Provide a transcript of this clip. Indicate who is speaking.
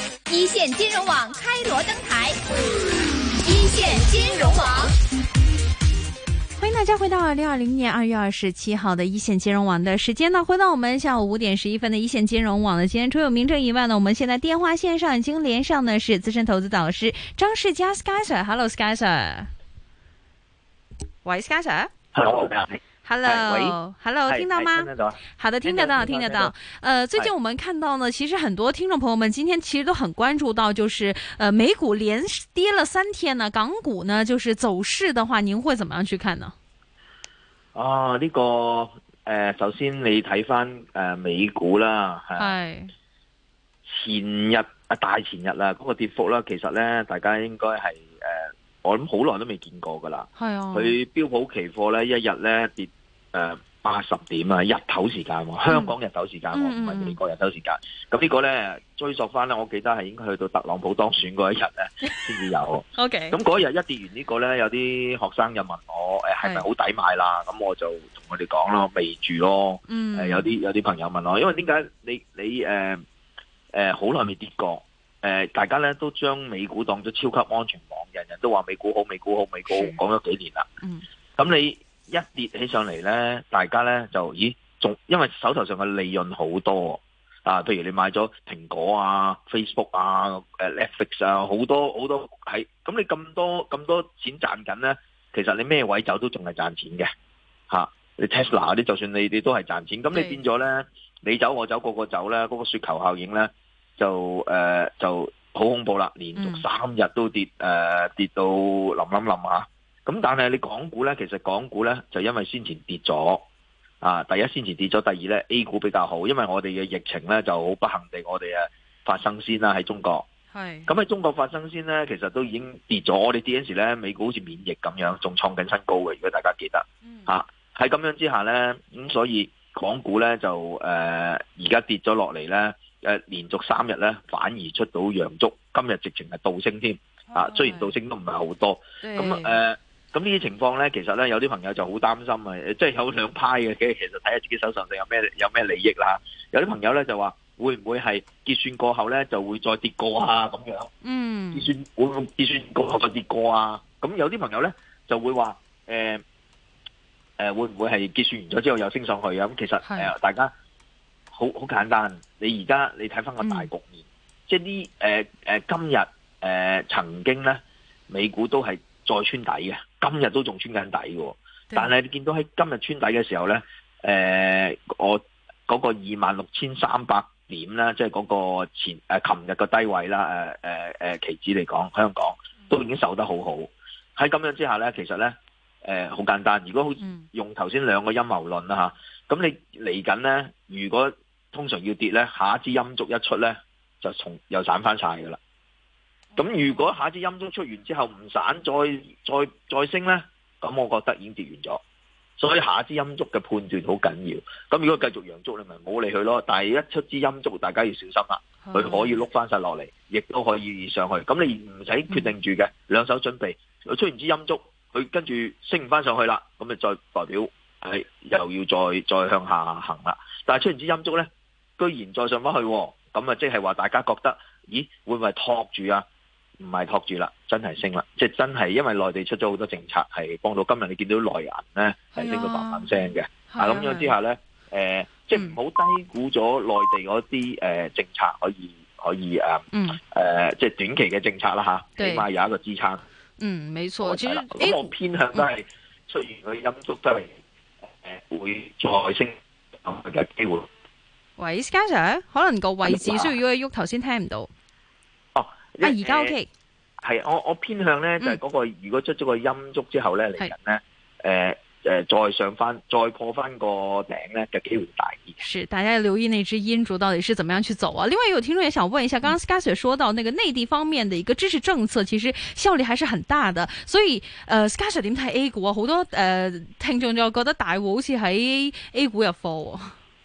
Speaker 1: 一线金融网开锣登台，一线金融网。
Speaker 2: 欢迎大家回到二零二零年二月二十七号的一线金融网的时间呢，回到我们下午五点十一分的一线金融网的今天除有名正以外呢，我们现在电话线上已经连上的是资深投资导师张世佳 Sky Sir，Hello Sky Sir，喂 Sky Sir，Hello，Hello，
Speaker 3: Hello，係係
Speaker 2: 听到
Speaker 3: 係
Speaker 2: 吗
Speaker 3: 聽？得到啊？
Speaker 2: 好的，听
Speaker 3: 听
Speaker 2: 得
Speaker 3: 得
Speaker 2: 到，
Speaker 3: 到
Speaker 2: 听
Speaker 3: 听
Speaker 2: 得
Speaker 3: 得
Speaker 2: 到
Speaker 3: 到。
Speaker 2: 呃，最近
Speaker 3: 哎
Speaker 2: 我们看到呢，其实很多听众朋友们今天其实都很关注到，就是呃，美股连跌了三天呢，港股呢就是走势的话，您会怎么样去看呢？
Speaker 3: 啊，呢、個誒、呃首先你睇翻誒美股啦，
Speaker 2: 呃
Speaker 3: 係啊
Speaker 2: 系
Speaker 3: 前日啊大前日啦，嗰、個跌幅啦，其實咧大家應該係誒、呃我諗好耐都未見過噶啦。
Speaker 2: 系啊，
Speaker 3: 佢標普期貨咧一日咧跌誒八十點啊，日頭時間喎，香港日頭時間喎，
Speaker 2: 嗯嗯
Speaker 3: 唔係
Speaker 2: 嗯
Speaker 3: 美國日頭時間。咁呢個咧追溯翻咧，我記得係應該去到特朗普當選嗰一日咧先至有。
Speaker 2: OK，
Speaker 3: 咁嗰日一跌完呢個呢，有啲學生就問我呃誒係咪
Speaker 2: 係
Speaker 3: 好抵買啦？咁我就同佢哋講咯，未住咯。誒、
Speaker 2: 嗯，
Speaker 3: 有啲有啲朋友問我，因為點解你你誒誒好耐未跌過？誒、呃大家呢都將美股當咗超級安全網，人人都話美股好，美股好，美股好
Speaker 2: 是
Speaker 3: 講咗幾年啦。
Speaker 2: 嗯
Speaker 3: 咁你一跌起上嚟呢，大家呢就咦仲因為手頭上嘅利潤好多啊，譬如你買咗蘋果啊、Facebook 啊、誒 Netflix 啊，好多好多係咁你咁多咁多錢賺緊呢，其實你咩位走都仲係賺錢嘅嚇、啊你 Tesla 嗰啲，就算你你都係賺錢，咁你
Speaker 2: 對
Speaker 3: 變咗呢，你走我走，個個走呢，嗰、個雪球效應呢，就誒、呃就好恐怖啦，連
Speaker 2: 嗯
Speaker 3: 續三日都跌誒、呃跌到冧冧冧嚇。啊咁但係你港股咧，其實港股咧就因為先前跌咗，啊，第一先前跌咗，第二咧 A 股比較好，因為我哋嘅疫情咧就好不幸地我哋誒發生先啦喺中國。
Speaker 2: 系
Speaker 3: 咁喺中國發生先咧，其實都已經跌咗。我哋跌嗰時咧，美股好似免疫咁樣，仲創緊新高嘅。如果大家記得
Speaker 2: 嗯
Speaker 3: 嚇，喺咁樣之下咧，咁、所以港股咧就誒而家跌咗落嚟咧，誒、連續三日咧反而出到陽燭，今日直情係倒升添。啊，雖然倒升都唔係好多。咁誒，呃咁呢啲情況咧，其實咧有啲朋友就好擔心啊，即係有兩派嘅，其實睇下自己手上有咩有咩利益啦。有啲朋友咧就話，會唔會係結算過後咧就會再跌過啊咁樣？
Speaker 2: 嗯
Speaker 3: 結算會唔會結算過後再跌過啊？咁有啲朋友咧就會話，誒、呃、誒、呃會唔會係結算完咗之後又升上去啊？咁其實誒、
Speaker 2: 係
Speaker 3: 呃大家好好簡單，你而家你睇翻個
Speaker 2: 嗯
Speaker 3: 大局面，即係呢誒誒今日誒、呃曾經咧。美股都係再穿底嘅，今日都仲穿緊底嘅喎。但係你見到喺今日穿底嘅時候呢，誒、呃我嗰、個二萬六千三百點啦，即係嗰個前誒琴日個低位啦，誒誒誒期指嚟講，香港都已經守得好好。喺咁樣之下呢，其實呢，誒、好簡單，如果好
Speaker 2: 嗯
Speaker 3: 用頭先兩個陰謀論啦嚇，咁你嚟緊呢，如果通常要跌呢，下一支陰燭一出呢，就從又散翻晒㗎啦。咁如果下一支陰燭出完之後唔散，再再再升呢，咁我覺得已經跌完咗。所以下一支陰燭嘅判斷好緊要。咁如果繼續陽燭，你咪冇理佢咯。但係一出支陰燭，大家要小心啦。
Speaker 2: 嗯
Speaker 3: 佢可以碌翻晒落嚟，亦都可以上去。咁你唔使決定住嘅，兩手準備。佢出完支陰燭，佢跟住升唔翻上去啦，咁咪再代表係又要再再向下行啦。但係出完支陰燭呢，居然再上翻去喎，咁啊即係話大家覺得，咦會唔會係托住啊？唔係托住啦，真係升啦，即係真係因為內地出咗好多政策係幫到今日，你見到內銀呢係升到
Speaker 2: 係啊嗯
Speaker 3: 嘭嘭聲嘅。啊咁樣之下咧，誒、即係唔好低估咗內地嗰啲誒政策可以可以誒誒、
Speaker 2: 嗯
Speaker 3: 呃即係短期嘅政策啦嚇，
Speaker 2: 對
Speaker 3: 起碼有一個支撐。
Speaker 2: 嗯，没错，
Speaker 3: 我
Speaker 2: 其
Speaker 3: 睇
Speaker 2: 实
Speaker 3: 啦
Speaker 2: A
Speaker 3: 咁我
Speaker 2: 股
Speaker 3: 偏向都係出現佢陰燭都係誒會再升嘅機會。
Speaker 2: 喂 Sky Sir，可能個位置需要喐一喐，頭先聽唔到。
Speaker 3: 哦，啊
Speaker 2: 啊，而家 OK，嗯
Speaker 3: 係我我偏向咧就係、嗰、個，如果出咗個陰燭之後咧，嚟緊咧誒誒再上翻再破翻個頂咧嘅機會大啲。
Speaker 2: 是大家要留意那只阴烛到底是怎么样去走啊。另外，有听众也想问一下，
Speaker 3: 嗯
Speaker 2: 刚刚 Sky Sir 说到那个内地方面的一个支持政策，其实效力还是很大的。所以，誒 Sky Sir 點睇 A 股啊？好多誒聽眾就覺得大戶好似喺 A 股入貨喎。
Speaker 3: 誒、